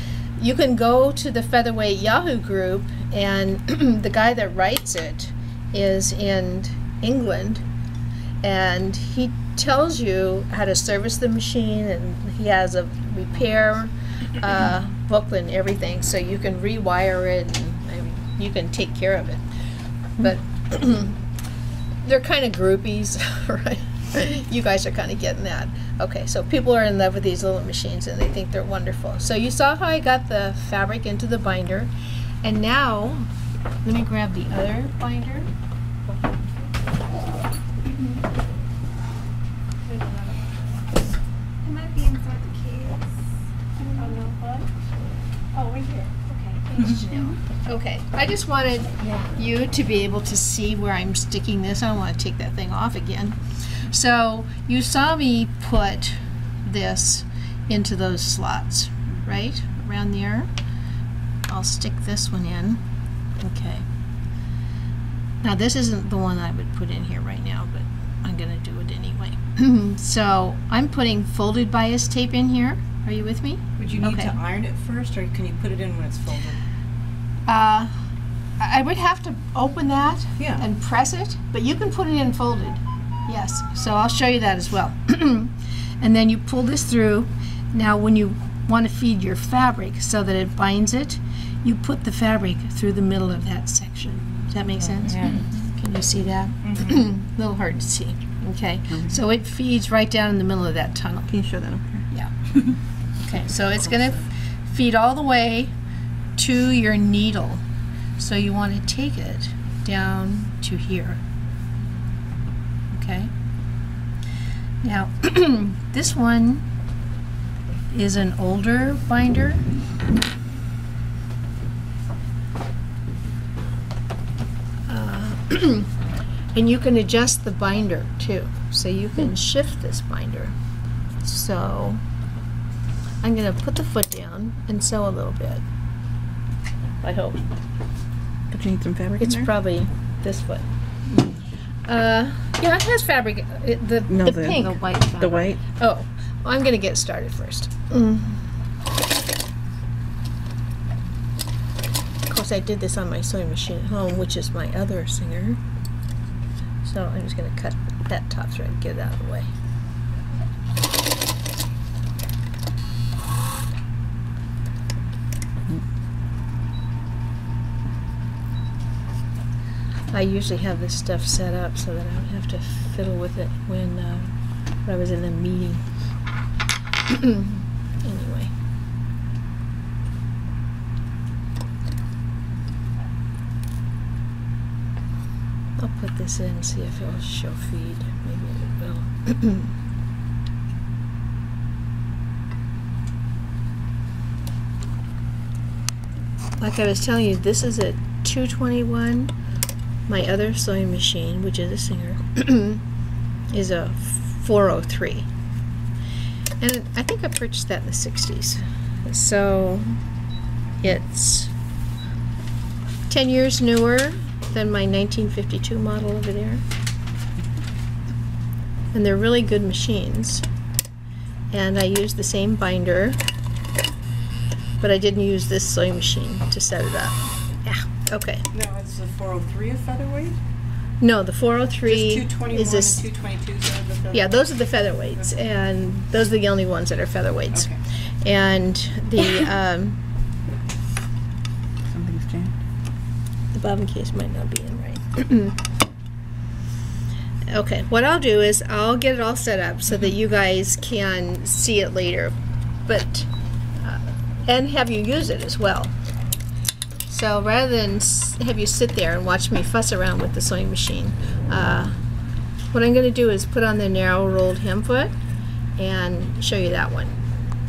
You can go to the Featherweight Yahoo group, and the guy that writes it is in England, and he tells you how to service the machine, and he has a repair uh, booklet and everything, so you can rewire it, and you can take care of it. But they're kind of groupies, right? You guys are kind of getting that. Okay, so people are in love with these little machines and they think they're wonderful. So you saw how I got the fabric into the binder, and now let me grab the other binder. It might be inside the case. Oh, oh, right here. Okay, thanks, Janelle. Mm-hmm. Okay, I just wanted you to be able to see where I'm sticking this. I don't want to take that thing off again. So you saw me put this into those slots, right? Around there. I'll stick this one in. Okay. Now this isn't the one I would put in here right now, but I'm gonna do it anyway. So I'm putting folded bias tape in here. Are you with me? Would you need Okay. to iron it first, or can you put it in when it's folded? Uh, I would have to open that Yeah. and press it, but you can put it in folded. Yes, so I'll show you that as well. and then you pull this through. Now, when you want to feed your fabric so that it binds it, you put the fabric through the middle of that section. Does that make sense? Yeah. Can you see that? a little hard to see. Okay, so it feeds right down in the middle of that tunnel. Can you show that over here? Yeah. Okay, so it's gonna feed all the way to your needle. So you want to take it down to here. Okay? Now, this one is an older binder. Uh, and you can adjust the binder too. So you can hmm. shift this binder. So I'm going to put the foot down and sew a little bit. I hope. But you need some fabric It's in there? probably this foot. Hmm. Uh, yeah, it has fabric. It, the No, the the- pink. The white fabric. the white? Oh, well, I'm going to get started first. Mm. Of course, I did this on my sewing machine at home, which is my other singer. So I'm just going to cut that top thread, get it out of the way. I usually have this stuff set up so that I don't have to fiddle with it when, uh, when I was in a meeting. put this in and see if it'll show feed. Maybe it will. like I was telling you, this is a 221. My other sewing machine, which is a Singer, is a 403. And I think I purchased that in the 60s. So it's 10 years newer than my 1952 model over there. And they're really good machines. And I use the same binder, but I didn't use this sewing machine to set it up. Yeah, okay. No, it's the 403 of featherweight? No, the 403 Just is this. and 222s are the featherweight? Yeah, those are the featherweights, Okay. and those are the only ones that are featherweights. Okay. And the um, the bobbin case might not be in right. okay, what I'll do is I'll get it all set up so that you guys can see it later, but uh, and have you use it as well. So rather than s- have you sit there and watch me fuss around with the sewing machine, uh, what I'm going to do is put on the narrow rolled hem foot and show you that one.